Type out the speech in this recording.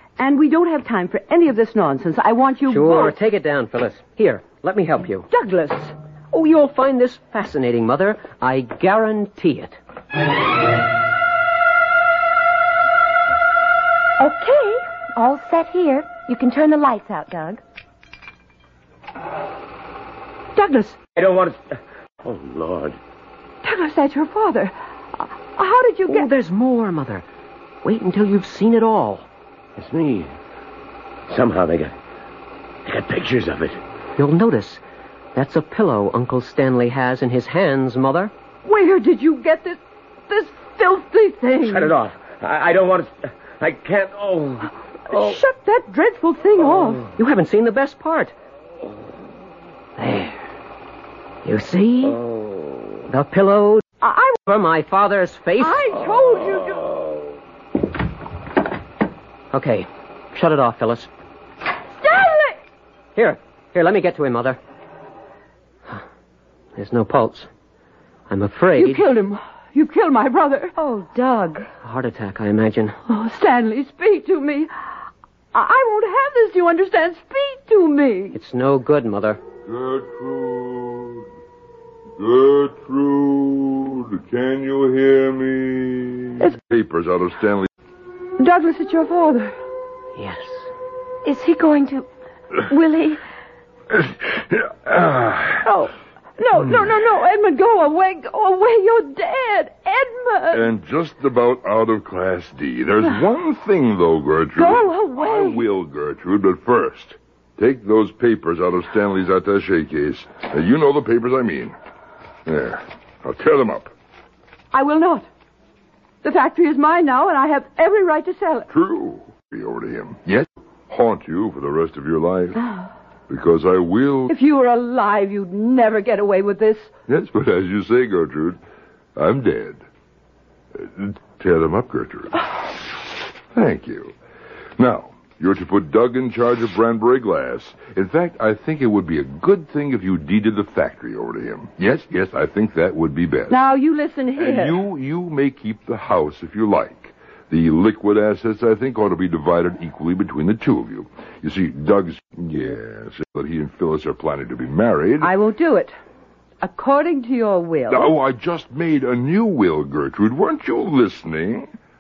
And we don't have time for any of this nonsense. I want you Sure, both- take it down, Phyllis. Here, let me help you. Douglas. Oh, you'll find this fascinating, Mother. I guarantee it. Okay. All set here. You can turn the lights out, Doug. Douglas. I don't want to. Oh, Lord. Douglas, that's your father. Uh, How did you Oh, get... there's more, Mother. Wait until you've seen it all. It's me. Somehow they got. They got pictures of it. You'll notice that's a pillow Uncle Stanley has in his hands, Mother. Where did you get this... this filthy thing? Shut it off. I, I don't want to. I can't. Oh. Oh. Shut that dreadful thing off. You haven't seen the best part. There. You see? The pillow I, over my father's face. Oh. I told you to... Okay, shut it off, Phyllis. Stanley! Here, here, let me get to him, Mother. There's no pulse. I'm afraid. You killed him. You killed my brother. Oh, Doug. A heart attack, I imagine. Oh, Stanley, speak to me. I, I won't have this, you understand? Speak to me. It's no good, Mother. Gertrude. Gertrude, can you hear me? It's- Papers out of Stanley. Douglas, it's your father. Yes. Is he going to. Will he? No. No, no, no, no. Edmund, go away. Go away. You're dead. Edmund. And just about out of Class D. There's one thing, though, Gertrude. Go away. I will, Gertrude, but first, take those papers out of Stanley's attache case. Now, you know the papers I mean. There. Now tear them up. I will not. The factory is mine now, and I have every right to sell it. Ah. True. Be over to him. Yes. Haunt you for the rest of your life. Because I will. If you were alive, you'd never get away with this. Yes, but as you say, Gertrude, I'm dead. Uh, Tear them up, Gertrude. Thank you. Now, you're to put Doug in charge of Branbury Glass. In fact, I think it would be a good thing if you deeded the factory over to him. Yes, yes, I think that would be best. Now, you listen here. And you you may keep the house if you like. The liquid assets, I think, ought to be divided equally between the two of you. You see, Doug's yes, but he and Phyllis are planning to be married. I won't do it. According to your will. Oh, I just made a new will, Gertrude. Weren't you listening?